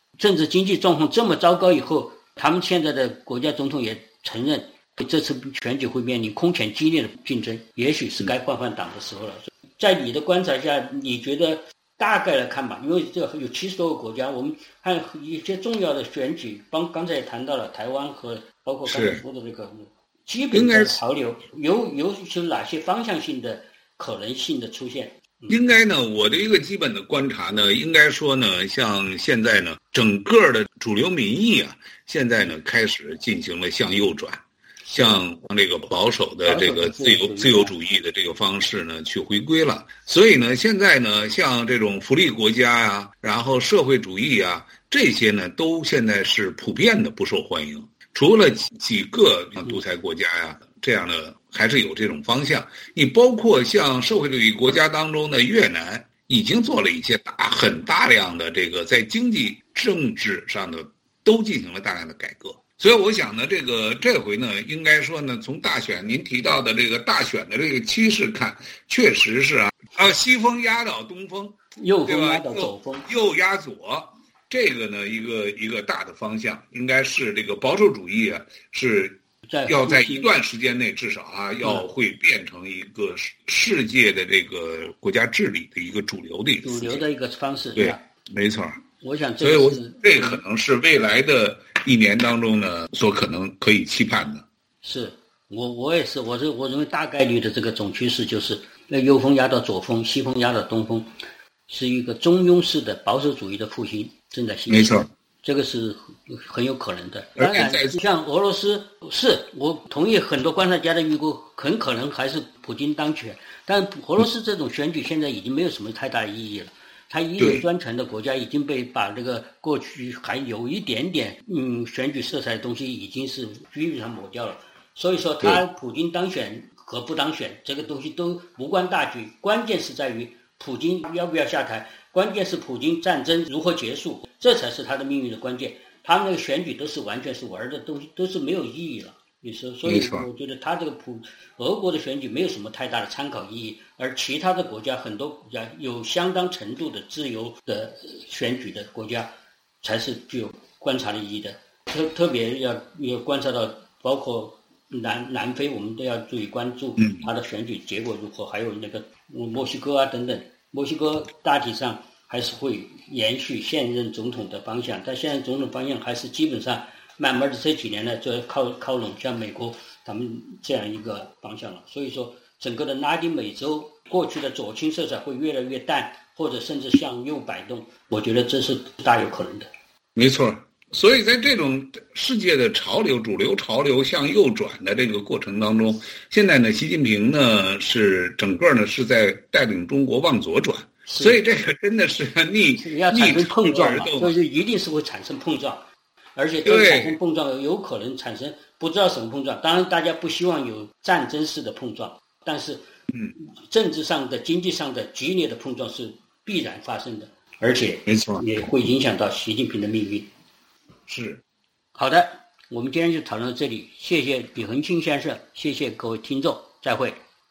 政治经济状况这么糟糕以后，他们现在的国家总统也承认，这次选举会面临空前激烈的竞争，也许是该换换党的时候了。在你的观察下，你觉得大概来看吧，因为这有七十多个国家，我们看一些重要的选举，刚刚才也谈到了台湾和包括刚才说的这个，基本的潮流有有有哪些方向性的可能性的出现？应该呢，我的一个基本的观察呢，应该说呢，像现在呢，整个的主流民意啊，现在呢开始进行了向右转。向这个保守的这个自由自由主义的这个方式呢，去回归了。所以呢，现在呢，像这种福利国家呀，然后社会主义啊，这些呢，都现在是普遍的不受欢迎。除了几个像独裁国家呀这样的，还是有这种方向。你包括像社会主义国家当中的越南，已经做了一些大很大量的这个在经济政治上的都进行了大量的改革。所以我想呢，这个这回呢，应该说呢，从大选您提到的这个大选的这个趋势看，确实是啊，啊，西风压倒东风，右风压倒左风，右压左，这个呢，一个一个大的方向，应该是这个保守主义啊，是要在一段时间内至少啊，要会变成一个世世界的这个国家治理的一个主流的一个主流的一个方式，对，没错。我想，所以我这可能是未来的一年当中呢，所可能可以期盼的。是我，我也是，我是我认为大概率的这个总趋势就是，那右风压到左风，西风压到东风，是一个中庸式的保守主义的复兴正在兴起。没错，这个是很有可能的。当然，像俄罗斯，是我同意很多观察家的预估，很可能还是普京当选。但俄罗斯这种选举现在已经没有什么太大的意义了。他一人专权的国家已经被把这个过去还有一点点嗯选举色彩的东西已经是基本上抹掉了，所以说他普京当选和不当选这个东西都无关大局，关键是在于普京要不要下台，关键是普京战争如何结束，这才是他的命运的关键。他们那个选举都是完全是玩的东西，都是没有意义了。你说，所以我觉得他这个普俄国的选举没有什么太大的参考意义，而其他的国家很多国家有相当程度的自由的选举的国家，才是具有观察的意义的。特特别要要观察到，包括南南非，我们都要注意关注他的选举结果如何，还有那个墨西哥啊等等。墨西哥大体上还是会延续现任总统的方向，但现任总统方向还是基本上。慢慢的这几年呢，就靠靠拢像美国他们这样一个方向了。所以说，整个的拉丁美洲过去的左倾色彩会越来越淡，或者甚至向右摆动。我觉得这是大有可能的。没错。所以在这种世界的潮流、主流潮流向右转的这个过程当中，现在呢，习近平呢是整个呢是在带领中国往左转。所以这个真的是逆要产生碰撞嘛，所一定是会产生碰撞，而且这产生碰撞有可能产生不知道什么碰撞。当然，大家不希望有战争式的碰撞，但是，嗯，政治上的、经济上的激烈的碰撞是必然发生的，而且没错也会影响到习近平的命运。是，好的，我们今天就讨论到这里，谢谢李恒清先生，谢谢各位听众，再会，